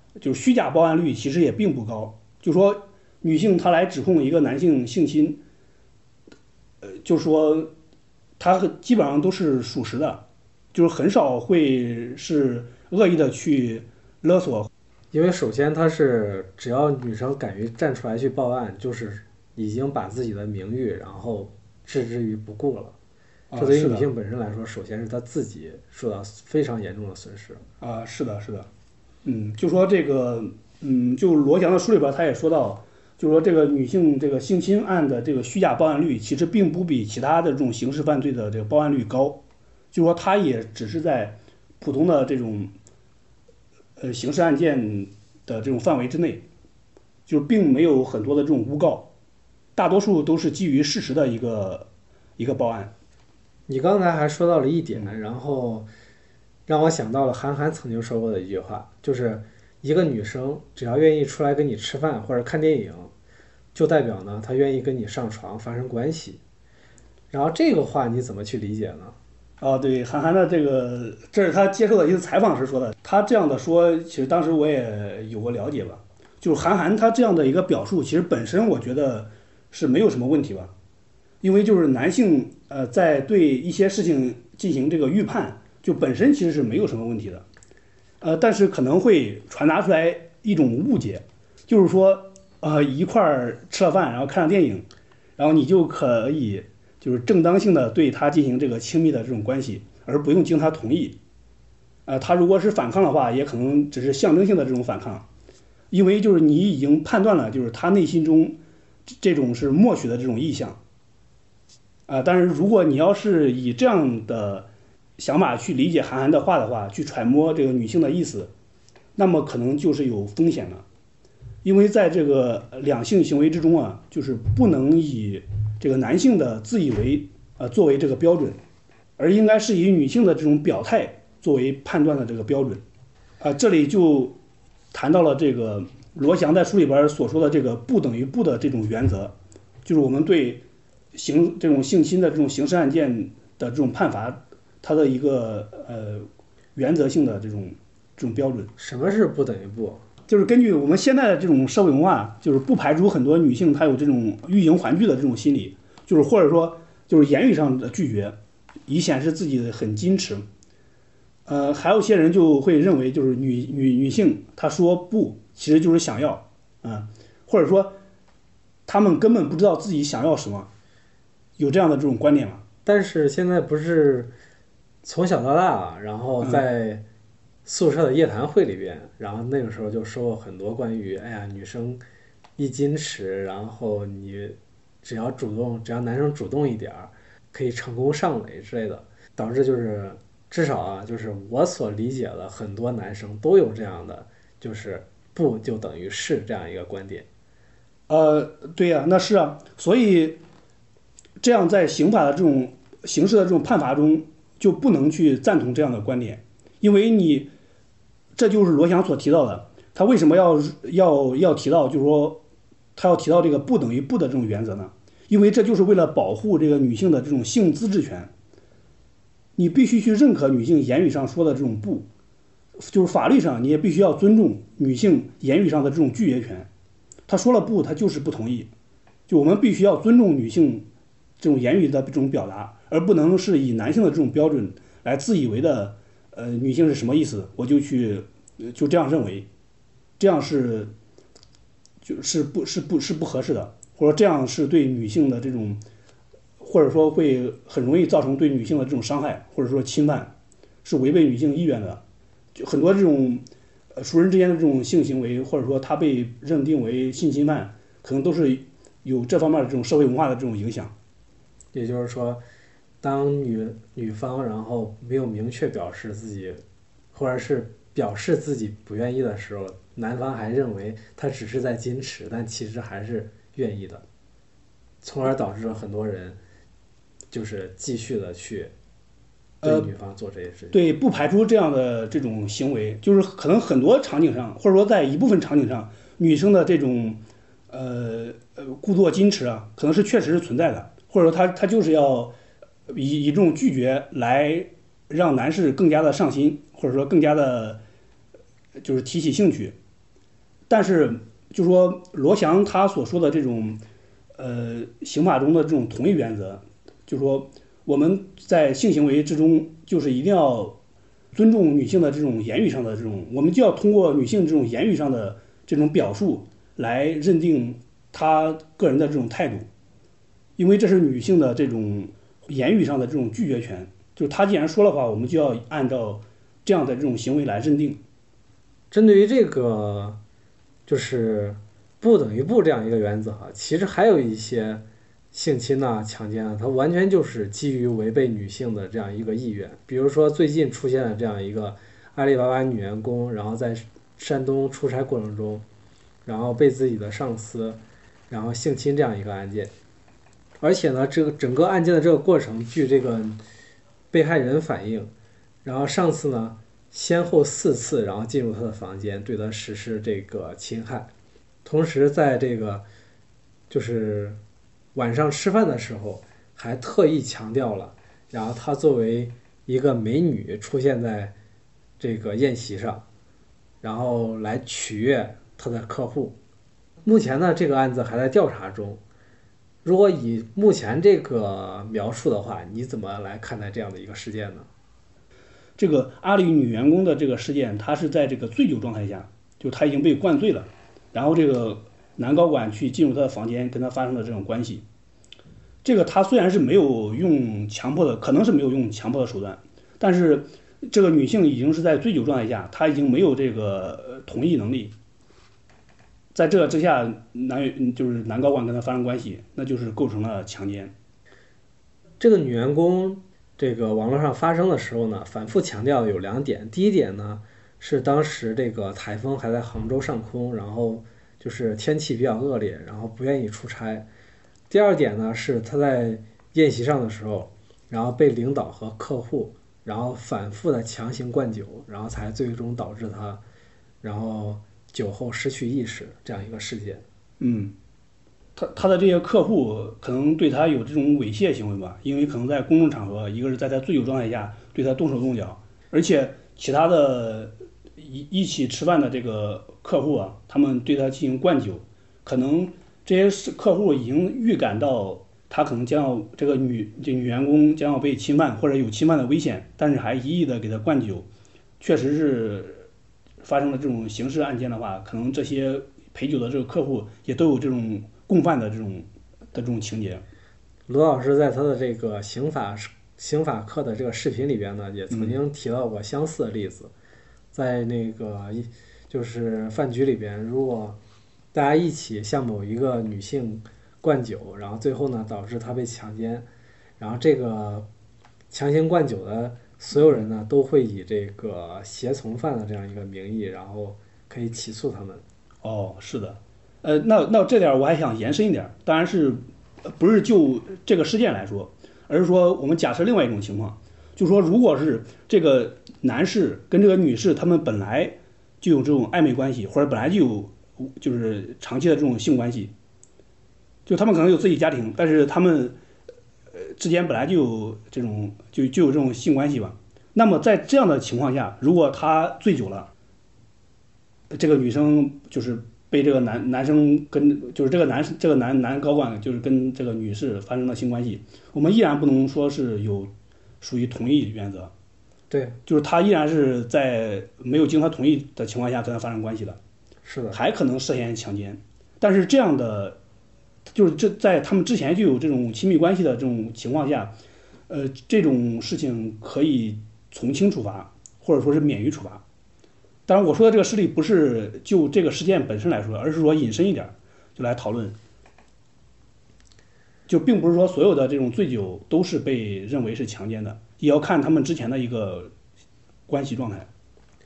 就是虚假报案率其实也并不高。就说女性她来指控一个男性性侵，呃，就说她基本上都是属实的，就是很少会是恶意的去勒索。因为首先他是只要女生敢于站出来去报案，就是已经把自己的名誉然后置之于不顾了。啊这对于女性本身来说，首先是她自己受到非常严重的损失。啊，是的，是的，嗯，就说这个，嗯，就罗翔的书里边他也说到，就说这个女性这个性侵案的这个虚假报案率，其实并不比其他的这种刑事犯罪的这个报案率高，就说它也只是在普通的这种呃刑事案件的这种范围之内，就并没有很多的这种诬告，大多数都是基于事实的一个一个报案。你刚才还说到了一点，然后让我想到了韩寒曾经说过的一句话，就是一个女生只要愿意出来跟你吃饭或者看电影，就代表呢她愿意跟你上床发生关系。然后这个话你怎么去理解呢？啊，对，韩寒的这个，这是他接受的一次采访时说的。他这样的说，其实当时我也有过了解吧。就是韩寒他这样的一个表述，其实本身我觉得是没有什么问题吧，因为就是男性呃在对一些事情进行这个预判，就本身其实是没有什么问题的。呃，但是可能会传达出来一种误解，就是说呃一块儿吃了饭，然后看了电影，然后你就可以就是正当性的对他进行这个亲密的这种关系，而不用经他同意。呃，他如果是反抗的话，也可能只是象征性的这种反抗，因为就是你已经判断了，就是他内心中这这种是默许的这种意向。啊、但是如果你要是以这样的想法去理解韩寒的话的话，去揣摩这个女性的意思，那么可能就是有风险的，因为在这个两性行为之中啊，就是不能以这个男性的自以为呃作为这个标准，而应该是以女性的这种表态作为判断的这个标准。啊、这里就谈到了这个罗翔在书里边所说的这个不等于不的这种原则，就是我们对刑这种性侵的这种刑事案件的这种判罚，它的一个呃原则性的这种这种标准。什么是不等于不？就是根据我们现在的这种社会文化，就是不排除很多女性她有这种欲迎还拒的这种心理，就是或者说就是言语上的拒绝，以显示自己很矜持。呃，还有些人就会认为，就是女女女性她说不，其实就是想要，嗯，或者说他们根本不知道自己想要什么，有这样的这种观点吗？但是现在不是从小到大，然后在宿舍的夜谈会里边，然后那个时候就说过很多关于，哎呀，女生一矜持，然后你只要主动，只要男生主动一点儿，可以成功上垒之类的，导致就是至少啊，就是我所理解的很多男生都有这样的，就是不就等于是这样一个观点。呃，对呀、那是啊，所以这样在刑法的这种刑事的这种判罚中，就不能去赞同这样的观点，因为你这就是罗翔所提到的，他为什么要要要提到，就是说他要提到这个不等于不的这种原则呢？因为这就是为了保护这个女性的这种性自治权，你必须去认可女性言语上说的这种不，就是法律上你也必须要尊重女性言语上的这种拒绝权。他说了不，他就是不同意。就我们必须要尊重女性这种言语的这种表达，而不能是以男性的这种标准来自以为的，呃，女性是什么意思，我就去就这样认为，这样是就是不是不是不合适的，或者这样是对女性的这种，或者说会很容易造成对女性的这种伤害，或者说侵犯，是违背女性意愿的。就很多这种熟人之间的这种性行为，或者说他被认定为性侵犯，可能都是有这方面的这种社会文化的这种影响。也就是说，当女女方然后没有明确表示自己，或者是表示自己不愿意的时候，男方还认为他只是在矜持，但其实还是愿意的，从而导致了很多人就是继续的去对女方做这些事情。对，不排除这样的这种行为，就是可能很多场景上，或者说在一部分场景上，女生的这种呃呃故作矜持啊，可能是确实是存在的，或者说她她就是要以以这种拒绝来让男士更加的上心，或者说更加的就是提起兴趣。但是就说罗翔他所说的这种呃刑法中的这种同意原则，就说我们在性行为之中，就是一定要尊重女性的这种言语上的这种，我们就要通过女性这种言语上的这种表述来认定她个人的这种态度，因为这是女性的这种言语上的这种拒绝权，就是她既然说了话，我们就要按照这样的这种行为来认定。针对于这个就是不等于不这样一个原则哈，其实还有一些性侵呐、强奸啊，它完全就是基于违背女性的这样一个意愿。比如说最近出现的这样一个阿里巴巴女员工，然后在山东出差过程中，然后被自己的上司然后性侵这样一个案件，而且呢，这个整个案件的这个过程，据这个被害人反映，然后上次呢。先后四次，然后进入他的房间，对他实施这个侵害，同时在这个就是晚上吃饭的时候，还特意强调了，然后他作为一个美女出现在这个宴席上，然后来取悦他的客户。目前呢，这个案子还在调查中。如果以目前这个描述的话，你怎么来看待这样的一个事件呢？这个阿里女员工的这个事件，她是在这个醉酒状态下，就她已经被灌醉了，然后这个男高管去进入她的房间，跟她发生了这种关系。这个他虽然是没有用强迫的，可能是没有用强迫的手段，但是这个女性已经是在醉酒状态下，她已经没有这个同意能力。在这之下，男就是男高管跟她发生关系，那就是构成了强奸。这个女员工这个网络上发生的时候呢，反复强调有两点。第一点呢，是当时这个台风还在杭州上空，然后就是天气比较恶劣，然后不愿意出差。第二点呢，是她在宴席上的时候，然后被领导和客户，然后反复的强行灌酒，然后才最终导致她，然后酒后失去意识这样一个事件。嗯，他他的这些客户可能对他有这种猥亵行为吧，因为可能在公众场合，一个是在他醉酒状态下对他动手动脚，而且其他的一一起吃饭的这个客户啊，他们对他进行灌酒，可能这些是客户已经预感到他可能将要这个女这女员工将要被侵犯或者有侵犯的危险，但是还一意的给他灌酒，确实是发生了这种刑事案件的话，可能这些陪酒的这个客户也都有这种共犯的这种的这种情节。罗老师在他的这个刑法刑法课的这个视频里边呢，也曾经提到过相似的例子，在那个一就是饭局里边，如果大家一起向某一个女性灌酒，然后最后呢导致她被强奸，然后这个强行灌酒的所有人呢都会以这个胁从犯的这样一个名义，然后可以起诉他们。哦，是的，呃，那那这点我还想延伸一点，当然是不是就这个事件来说，而是说我们假设另外一种情况，就说如果是这个男士跟这个女士他们本来就有这种暧昧关系，或者本来就有就是长期的这种性关系，就他们可能有自己家庭，但是他们之间本来就有这种就就有这种性关系吧。那么在这样的情况下，如果他醉酒了，这个女生就是被这个男男生跟就是这个男这个男男高管就是跟这个女士发生了性关系，我们依然不能说是有属于同意原则，对，就是他依然是在没有经他同意的情况下跟他发生关系的，是的，还可能涉嫌强奸。但是这样的，就是这在他们之前就有这种亲密关系的这种情况下，呃，这种事情可以从轻处罚，或者说是免于处罚。当然，我说的这个事例不是就这个事件本身来说，而是说引申一点，就来讨论。就并不是说所有的这种醉酒都是被认为是强奸的，也要看他们之前的一个关系状态。